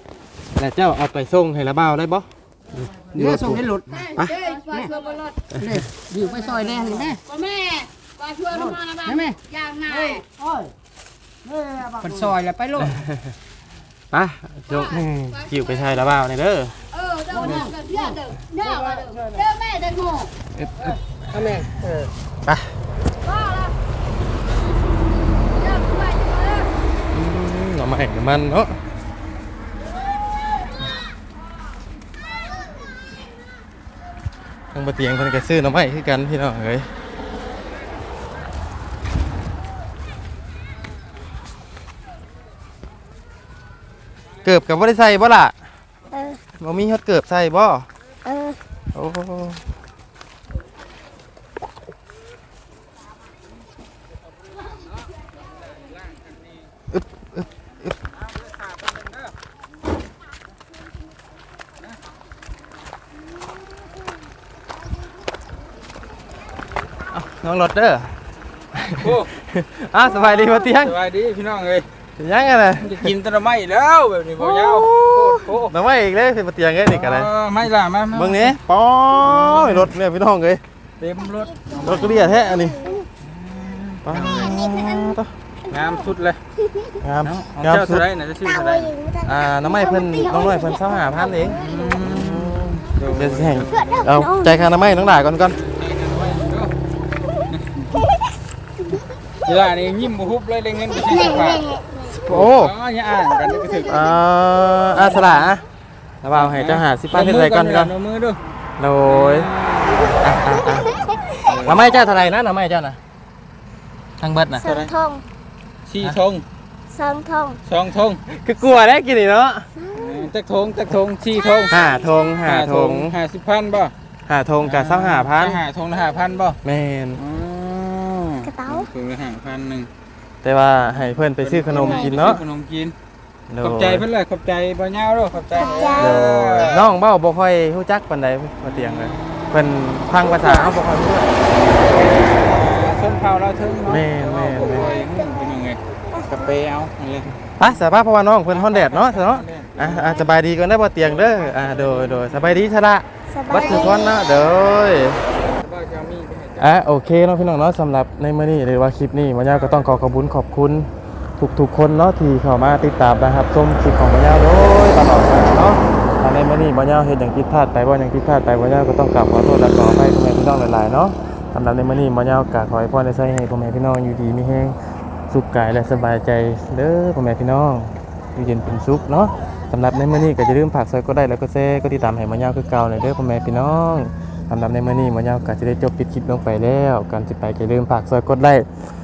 แล้วเจ้าเอาไปส่งให้ละบ่าวได้บ่เดี๋ยวส่งให้รถเด้อว่าช่วยบรถเด้อยู่ไปซอยแน่นี่แม่ว่าแม่ว่าช่วยพ่อนะบ้างแม่แม่อย่างนายเปิดซอยแล้วไปรถ ไปยกคิวไปใช้ละบ่าวนี่เด้อเออเด้อเด้อเด้อเด้อเด้อเด้อเด้อแม่เด้อโง่เอาแม่เออไปว่าละเด้อไปเด้ออืมหน่อไม้กับมันเนาะทางบ่เตียงเพิ่นก็ซื้อหน่อไม้คือกันพี่น้องเอ้ย เกือบกับบ่ได้ใส่บ่ล่ะเออ บ่มีฮอดเกือบใส่บ่เออ โอ้อึ๊บอึ๊บอึ๊บเอาน้องรถเด้อโอ้อ้าวสบายดีมาเตียง สบายดีพี่น้องเอ้ย ยังไงล่ะจะกินแตะไม้แล้วแบบนี้บ่ยาวโอ้โหน้องไม่อีกเลยเป็นมาเตียงเอ้ยนี่กันเลยออไม่ล่ะมามาเบิ่งนี้ป้อรถเนี่ยพี่น้องเอ้ยเต็มรถรถก็เรียแท้อันนี้ป้าต่องามสุดเลยงามเนาะของงามเจ้าสุเท่าดไหรน่ะจะชื่อตาเท่าไหรบ่ยิงบ่ได้อ่าน้ำไม่เพิ่นน้องน้อยเพิ่นเศร้าหาพันเองเดี๋ยวเดี๋ยวสิให้เอาใจคาน้ำไม่น้องด่าก่อนก่อนเวลานี้ยิ้มบ่ฮุบเลยได้เงินไปสี่สิบบาท โอ้อ๋ออย่าอ่านกันก็ถึกอ่าอาสละอะแล้วเอาให้เจ้าหาสิป้าเท่าไหรก่อนก่อนเอามือดูโดยอะอะอะน้ำไม่เจ้าเท่าไหรนะน้ำไม่เจ้าน่ะทางเบิดน่ะสองทงสี่ธงสองทงสองธงคือกลัวได้กินนี่เนาะเออจักธงจักธงสี่ธงห้าทงห้าทงห้าสิบพันบ่ห้าทงกับเศร้าหาพันห้าธงละห้าพันบ่แม่นอ๋อกระเป๋าธงละห้าพันหนึ่ง แต่ว่าให้เพื่อนไปซื้อขนมกินเนาะขนมกินโดขอบใจเพิ่นเลยขอบใจบ่ยาวเด้อขอบใจโดยน้องเบ้าบ่ค่อยรู้จักปานใดมาเตียงเลยเพิ่นพังภาษาเฮาบ่ค่อยรู้ชนเผาเราถึงเนาะแม่นแม่นแม่นโอ้ยเป็นยังไงกาแฟเอาอันเลยไปสบายเพราะว่าน้องเพิ่นฮ้อนแดดเนาะเนาะอะอะสบายดีก่อนได้อบ่เตียงเด้ออ่าโดยโดยสบายดีชะละสบาบัยดทุกคนเนาะโดย อะโอเคเนาะพี่น้องเนาะสำหรับในมื้อนี้หรือว่าคลิปนี้มายาวก็ต้องขอขอบคุณขอบคุณทุกๆคนเนาะที่เข้ามาติดตามนะครับชมคลิปของมายาวโดยตลอดมาเนาะถ้าในมื้อนี้มายาวเฮ็ดอย่างผิดพลาดไปบ่าอย่างผิดพลาดไปมายาวก็ต้องกราบขอโทษและขออภัยพ่อแม่พี่น้องหลายๆเนาะสำหรับในมื้อนี้มายาวก็ขอให้พรได้ใช้ให้พ่อแม่พี่น้องอยู่ดีมีแรงสุขกายและสบายใจเด้อพ่อแม่พี่น้องอยู่เย็นเป็นสุขเนาะสำหรับในมื้อนี้ก็อย่าลืมฝากซอยก็ได้แล้วก็แชร์ก็ติดตามให้มายาวคือเก่าเลยเด้อพ่อแม่พี่น้อง สำหรับในมื้อนี้หมอยาวก็จะได้จบปิดคลิปลงไปแล้วการสิไปก็ลืมฝากซอยกดไลค์